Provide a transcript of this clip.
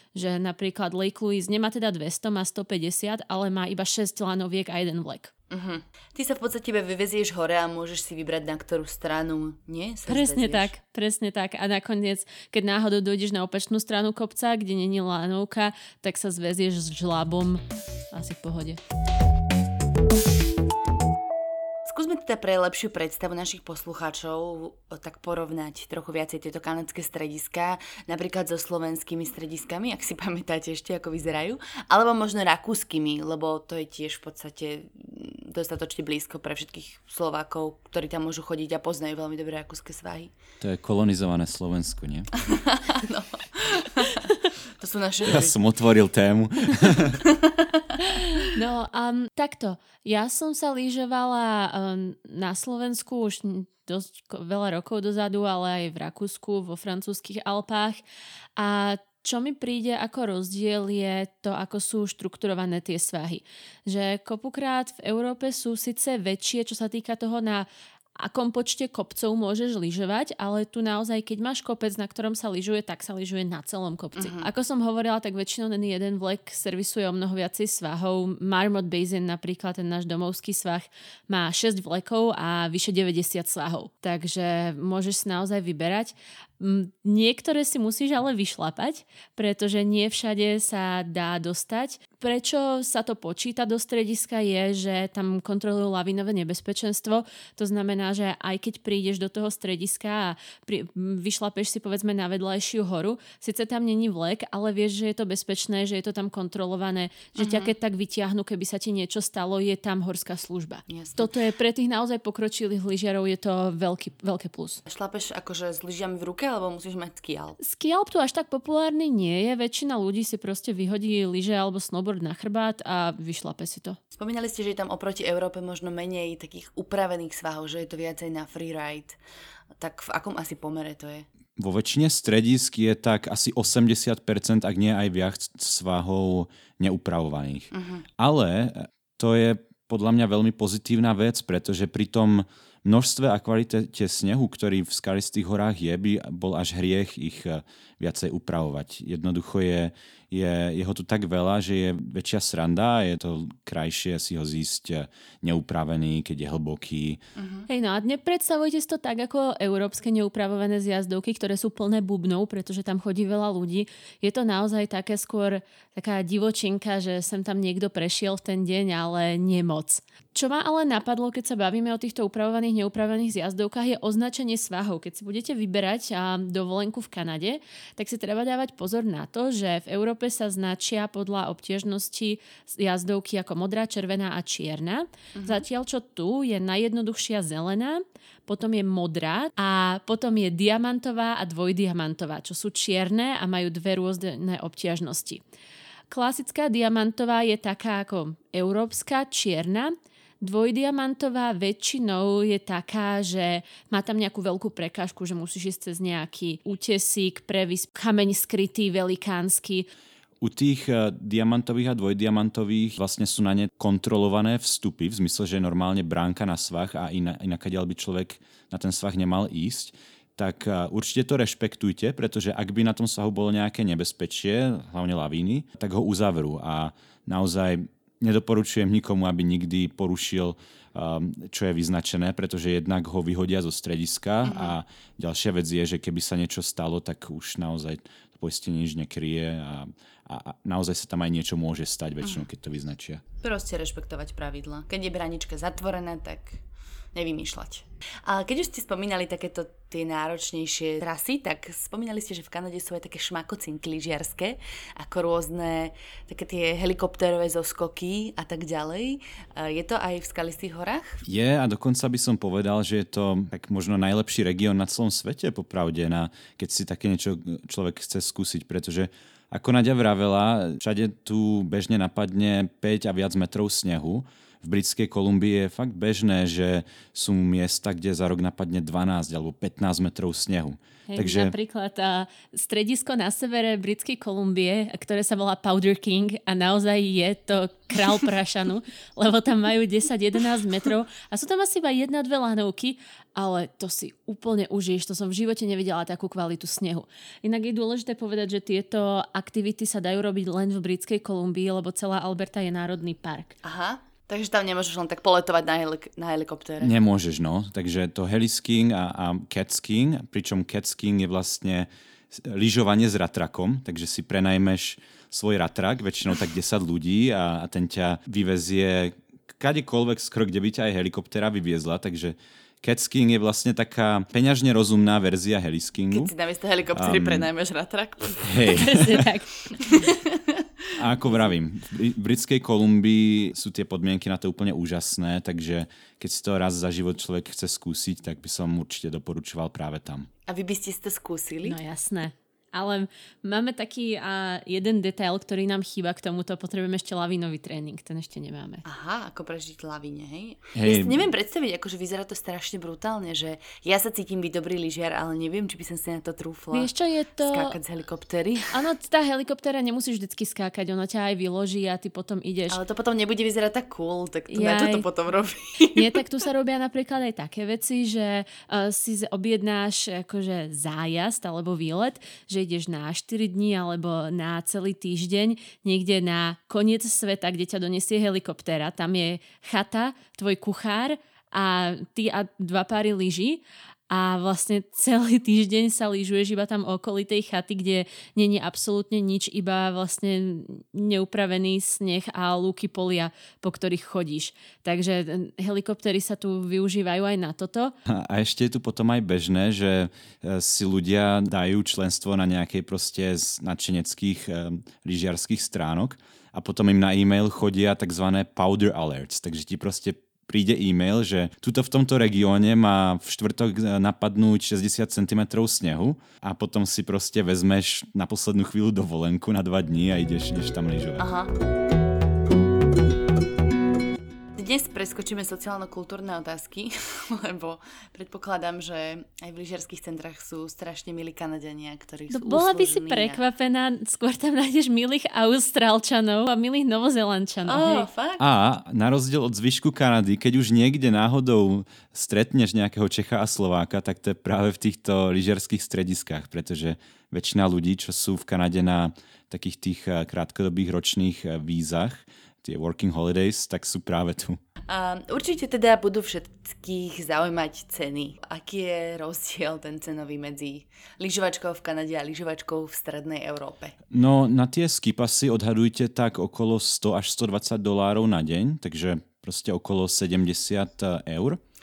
že napríklad Lake Louise nemá teda 200, má 150, ale má iba 6 lanoviek a jeden vlek. Uh-huh. Ty sa v podstate vyvezieš hore a môžeš si vybrať na ktorú stranu, nie? Sa presne zvezieš. tak, presne tak. A nakoniec, keď náhodou dojdeš na opačnú stranu kopca, kde není lanovka, tak sa zvezieš s žlabom asi v pohode. Skúsme teda pre lepšiu predstavu našich poslucháčov tak porovnať trochu viacej tieto kanadské strediska, napríklad so slovenskými strediskami, ak si pamätáte ešte, ako vyzerajú, alebo možno rakúskymi, lebo to je tiež v podstate dostatočne blízko pre všetkých Slovákov, ktorí tam môžu chodiť a poznajú veľmi dobré rakúske svahy. To je kolonizované Slovensko, nie? no. to sú naše... Ja som otvoril tému. no, um, takto. Ja som sa lyžovala um, na Slovensku už dosť veľa rokov dozadu, ale aj v Rakúsku, vo francúzských Alpách. A čo mi príde ako rozdiel je to, ako sú štrukturované tie svahy. Že kopukrát v Európe sú síce väčšie, čo sa týka toho na akom počte kopcov môžeš lyžovať, ale tu naozaj, keď máš kopec, na ktorom sa lyžuje, tak sa lyžuje na celom kopci. Uh-huh. Ako som hovorila, tak väčšinou ten jeden vlek servisuje o mnoho viacej svahov. Marmot Basin, napríklad ten náš domovský svah, má 6 vlekov a vyše 90 svahov. Takže môžeš si naozaj vyberať. Niektoré si musíš ale vyšlapať, pretože nie všade sa dá dostať. Prečo sa to počíta do strediska je, že tam kontrolujú lavinové nebezpečenstvo. To znamená, že aj keď prídeš do toho strediska a pri, vyšlapeš si povedzme na vedľajšiu horu, síce tam není vlek, ale vieš, že je to bezpečné, že je to tam kontrolované, že uh-huh. ťa mhm. keď tak vyťahnú, keby sa ti niečo stalo, je tam horská služba. Jasne. Toto je pre tých naozaj pokročilých lyžiarov je to veľký, veľké plus. Šlapeš akože s lyžiami v ruke, alebo musíš mať skial? Skial tu až tak populárny nie je. Väčšina ľudí si proste vyhodí lyže alebo snowboard snowboard na chrbát a vyšlape si to. Spomínali ste, že je tam oproti Európe možno menej takých upravených svahov, že je to viacej na freeride. Tak v akom asi pomere to je? Vo väčšine stredisk je tak asi 80%, ak nie aj viac svahov neupravovaných. Uh-huh. Ale to je podľa mňa veľmi pozitívna vec, pretože pri tom množstve a kvalite snehu, ktorý v skalistých horách je, by bol až hriech ich viacej upravovať. Jednoducho je, je, je ho tu tak veľa, že je väčšia sranda je to krajšie si ho zísť neupravený, keď je hlboký. Uh-huh. Hej, no a nepredstavujte si to tak ako európske neupravované zjazdovky, ktoré sú plné bubnov, pretože tam chodí veľa ľudí. Je to naozaj také skôr taká divočinka, že sem tam niekto prešiel v ten deň, ale nie moc. Čo ma ale napadlo, keď sa bavíme o týchto upravovaných, neupravených zjazdovkách, je označenie svahov. Keď si budete vyberať dovolenku v Kanade, tak si treba dávať pozor na to, že v Európe sa značia podľa obtiežnosti jazdovky ako modrá, červená a čierna. Uh-huh. Zatiaľ, čo tu je najjednoduchšia zelená, potom je modrá a potom je diamantová a dvojdiamantová, čo sú čierne a majú dve rôzne obtiažnosti. Klasická diamantová je taká ako európska, čierna, Dvojdiamantová väčšinou je taká, že má tam nejakú veľkú prekážku, že musíš ísť cez nejaký útesík, previs, kameň skrytý, velikánsky. U tých uh, diamantových a dvojdiamantových vlastne sú na ne kontrolované vstupy, v zmysle, že je normálne bránka na svah a inak, inak by človek na ten svah nemal ísť tak uh, určite to rešpektujte, pretože ak by na tom svahu bolo nejaké nebezpečie, hlavne lavíny, tak ho uzavrú a naozaj nedoporučujem nikomu, aby nikdy porušil um, čo je vyznačené, pretože jednak ho vyhodia zo strediska mm-hmm. a ďalšia vec je, že keby sa niečo stalo, tak už naozaj to poistenie nič nekryje a, a, a naozaj sa tam aj niečo môže stať väčšinou, mhm. keď to vyznačia. Proste rešpektovať pravidla. Keď je branička zatvorená, tak nevymýšľať. A keď už ste spomínali takéto tie náročnejšie trasy, tak spomínali ste, že v Kanade sú aj také šmakocinky lyžiarske, ako rôzne také tie helikoptérové zoskoky a tak ďalej. Je to aj v skalistých horách? Je a dokonca by som povedal, že je to tak možno najlepší región na celom svete, popravde, na, keď si také niečo človek chce skúsiť, pretože ako Nadia vravela, všade tu bežne napadne 5 a viac metrov snehu, v Britskej Kolumbii je fakt bežné, že sú miesta, kde za rok napadne 12 alebo 15 metrov snehu. Hej, Takže... Napríklad a, stredisko na severe Britskej Kolumbie, ktoré sa volá Powder King a naozaj je to král prašanu, lebo tam majú 10-11 metrov a sú tam asi iba jedna, dve lanovky, ale to si úplne užiješ. To som v živote nevidela takú kvalitu snehu. Inak je dôležité povedať, že tieto aktivity sa dajú robiť len v Britskej Kolumbii, lebo celá Alberta je národný park. Aha. Takže tam nemôžeš len tak poletovať na, helik- na helikoptére. Nemôžeš, no. Takže to heliskiing a, a catskiing, pričom catskiing je vlastne lyžovanie s ratrakom, takže si prenajmeš svoj ratrak, väčšinou tak 10 ľudí a, a ten ťa vyvezie kadekoľvek skoro, kde by ťa aj helikoptéra vyviezla, takže catskiing je vlastne taká peňažne rozumná verzia heliskingu. Keď si namiesto helikoptéry um, prenajmeš ratrak. Hej. A ako vravím, v Britskej Kolumbii sú tie podmienky na to úplne úžasné, takže keď si to raz za život človek chce skúsiť, tak by som určite doporučoval práve tam. A vy by ste to skúsili? No jasné. Ale máme taký a jeden detail, ktorý nám chýba k tomuto. Potrebujeme ešte lavinový tréning, ten ešte nemáme. Aha, ako prežiť lavine, hej? hej. Ja si neviem predstaviť, akože vyzerá to strašne brutálne, že ja sa cítim byť dobrý lyžiar, ale neviem, či by som si na to trúfla. Vieš čo je to? Skákať z helikoptéry. Áno, tá helikoptéra nemusíš vždycky skákať, ona ťa aj vyloží a ty potom ideš. Ale to potom nebude vyzerať tak cool, tak to Jaj. na čo to potom robí? Nie, tak tu sa robia napríklad aj také veci, že uh, si objednáš akože zájazd alebo výlet, že ideš na 4 dní alebo na celý týždeň niekde na koniec sveta, kde ťa donesie helikoptéra. Tam je chata, tvoj kuchár a ty a dva páry lyží a vlastne celý týždeň sa lyžuješ iba tam okolí tej chaty, kde není absolútne nič, iba vlastne neupravený sneh a lúky polia, po ktorých chodíš. Takže helikoptery sa tu využívajú aj na toto. A ešte je tu potom aj bežné, že e, si ľudia dajú členstvo na nejakej proste z nadšeneckých e, lyžiarských stránok a potom im na e-mail chodia tzv. powder alerts, takže ti proste príde e-mail, že tuto v tomto regióne má v štvrtok e, napadnúť 60 cm snehu a potom si proste vezmeš na poslednú chvíľu dovolenku na dva dní a ideš, ideš tam lyžovať. Aha. Dnes preskočíme sociálno-kultúrne otázky, lebo predpokladám, že aj v lyžiarských centrách sú strašne milí Kanadania, ktorí sú no, Bola by si prekvapená, a... skôr tam nájdeš milých Austrálčanov a milých Novozelandčanov. Oh, fakt? A na rozdiel od zvyšku Kanady, keď už niekde náhodou stretneš nejakého Čecha a Slováka, tak to je práve v týchto lyžiarských strediskách, pretože väčšina ľudí, čo sú v Kanade na takých tých eh, krátkodobých ročných eh, vízach, tie working holidays, tak sú práve tu. A určite teda budú všetkých zaujímať ceny. Aký je rozdiel ten cenový medzi lyžovačkou v Kanade a lyžovačkou v strednej Európe? No na tie skipasy odhadujte tak okolo 100 až 120 dolárov na deň, takže proste okolo 70 eur.